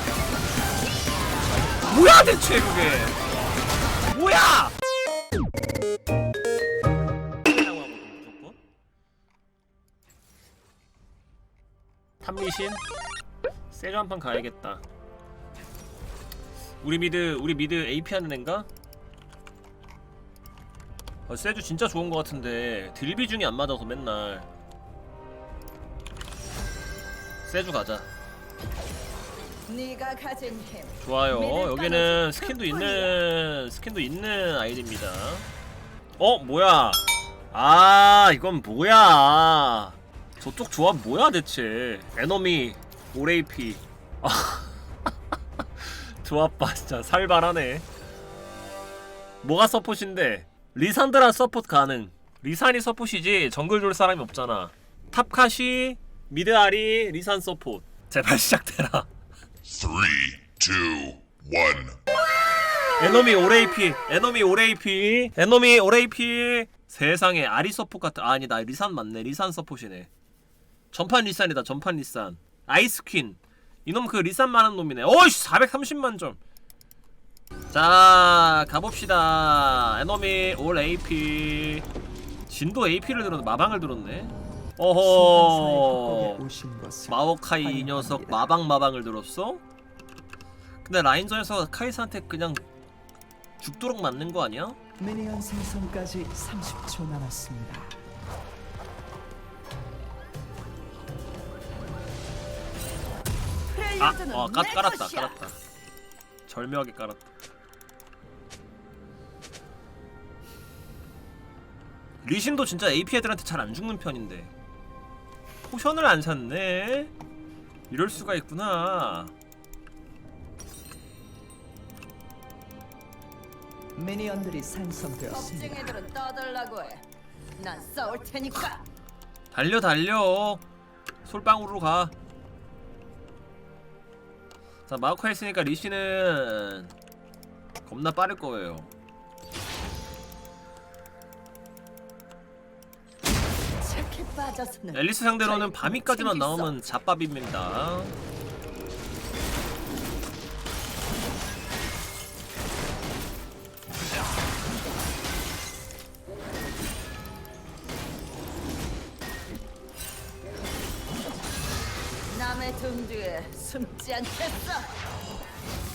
뭐야 대체 그게? 뭐야? 탐미신 세주 한판 가야겠다. 우리 미드 우리 미드 AP 하는 앤가? 아, 세주 진짜 좋은 것 같은데 딜 비 중이 안 맞아서 맨날 세주 가자. 네가 가진 힘. 좋아요. 여기는 스킨도 그 있는 스킨도 있는 아이디입니다. 어 뭐야? 아 이건 뭐야? 저쪽 조합 뭐야 대체? 에너미 오레이피. 아, 조합 봐 진짜 살벌하네. 뭐가 서폿인데? 리산드라 서폿 가능. 리산이 서폿이지 정글 졸 사람이 없잖아. 탑카시 미드 아리 리산 서폿. 제발 시작되라. Three, two, one. 에너미 오레이피 에너미 오레이피 에너미 오레이피. 세상에 아리 서폿 같은 아, 아니다. 리산 맞네. 리산 서폿이네. 전판 리산이다. 전판 리산. 아이스퀸. 이놈 그 리산 많은 놈이네. 어이씨 430만 점자 가봅시다. 에너미 올 AP 진도 AP를 들었네. 마방을 들었네 어허 오신 것을 마오카이 이. 녀석 마방 마방을 들었어? 근데 라인전에서 카이사한테 그냥 죽도록 맞는 거 아니야? 미니언 생성까지 30초 남았습니다. 아, 어, 까, 내 깔았다. 깔았다. 절묘하게 깔았다. 리신도 진짜 AP 애들한테 잘 안 죽는 편인데 포션을 안 샀네. 이럴 수가 있구나. 미니언들이 생성되었습니다. 겁쟁이들은 떠들라고 해. 난 싸울 테니까. 달려 달려. 솔방울로 가. 자 마우카 했으니까 리시는 겁나 빠를 거예요. 앨리스 상대로는 절 밤이까지만 나오면 잡밥입니다. 남의 등 뒤에 숨지 않겠어.